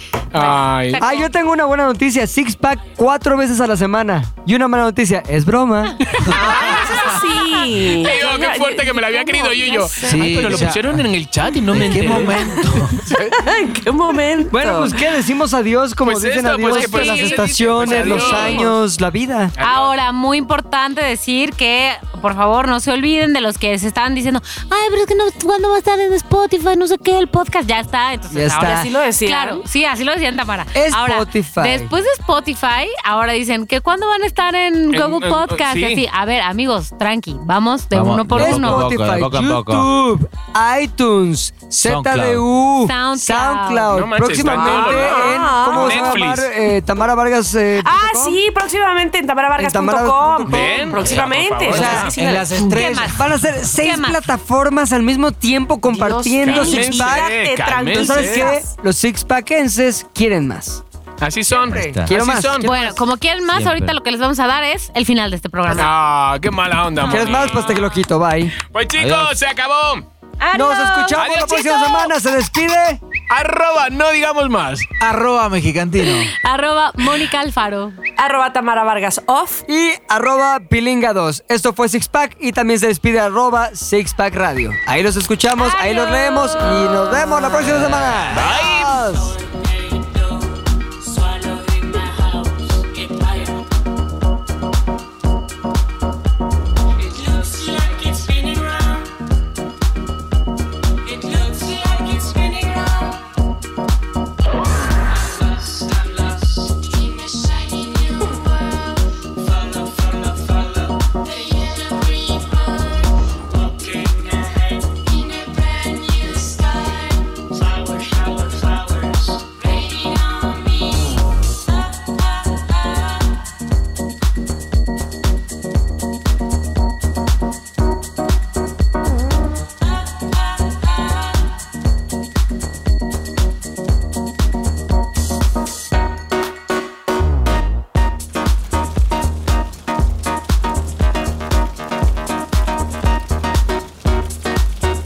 Ay. Ah, yo tengo una buena noticia. Six pack cuatro veces a la semana. Y una mala noticia, es broma. Ah, eso sí. Tío, qué Ya, fuerte ya, que me la había querido yo y yo. Sí, Ay, pero lo ya. pusieron en el chat y no me ¿En qué enteré. momento? ¿En qué momento? Bueno, pues ¿qué? Decimos adiós como Pues dicen esto, adiós pues, que por pues, las sí, estaciones, pues, los adiós. años, la vida. Ahora, muy importante decir que, por favor, no se olviden de los que se estaban diciendo, ay, pero es que no, ¿cuándo va a estar en Spotify? No sé qué, el podcast ya está. Entonces, Ya ahora está. Así lo decía. Claro, sí, así lo decían Tamara. Spotify. Ahora, después de Spotify, ahora dicen que cuándo van a estar en En- Google en- Podcast. sí. y así. A ver, amigos, tranqui, vamos de Vamos, uno por de poco a uno. poco. Spotify, poco a poco. YouTube, iTunes, ZDU, SoundCloud. SoundCloud, No manches, próximamente está en todo, en ¿no? ¿cómo se va a Netflix. llamar? Eh, Tamara Vargas. eh, Ah, punto com. sí, próximamente en En tamaravargas.com. Ven, Próximamente. por favor. O sea, Ah, sí, en las estrellas. más? Van a ser seis más? plataformas al mismo tiempo compartiendo Dios, six cálmense, pack. cálmense. ¿Tú sabes qué? Los six packenses quieren más. Así son. está. Así Quiero más. son. Bueno, como quieren más, Siempre. ahorita lo que les vamos a dar es el final de este programa. Ah, qué mala onda, ¿Quieres mami. más? Pues te lo quito, bye. Pues chicos, Adiós. se acabó. Nos escuchamos la Adiós, próxima chicos. semana. Se despide. Arroba, no digamos más. Arroba mexicantino. Arroba Mónica Alfaro. Arroba Tamara Vargas Off. Y arroba pilinga2. Esto fue Six Pack y también se despide arroba Six Pack Radio. Ahí los escuchamos, ahí los leemos y nos vemos la próxima semana. Bye. Adiós. Flowers, flowers, flowers.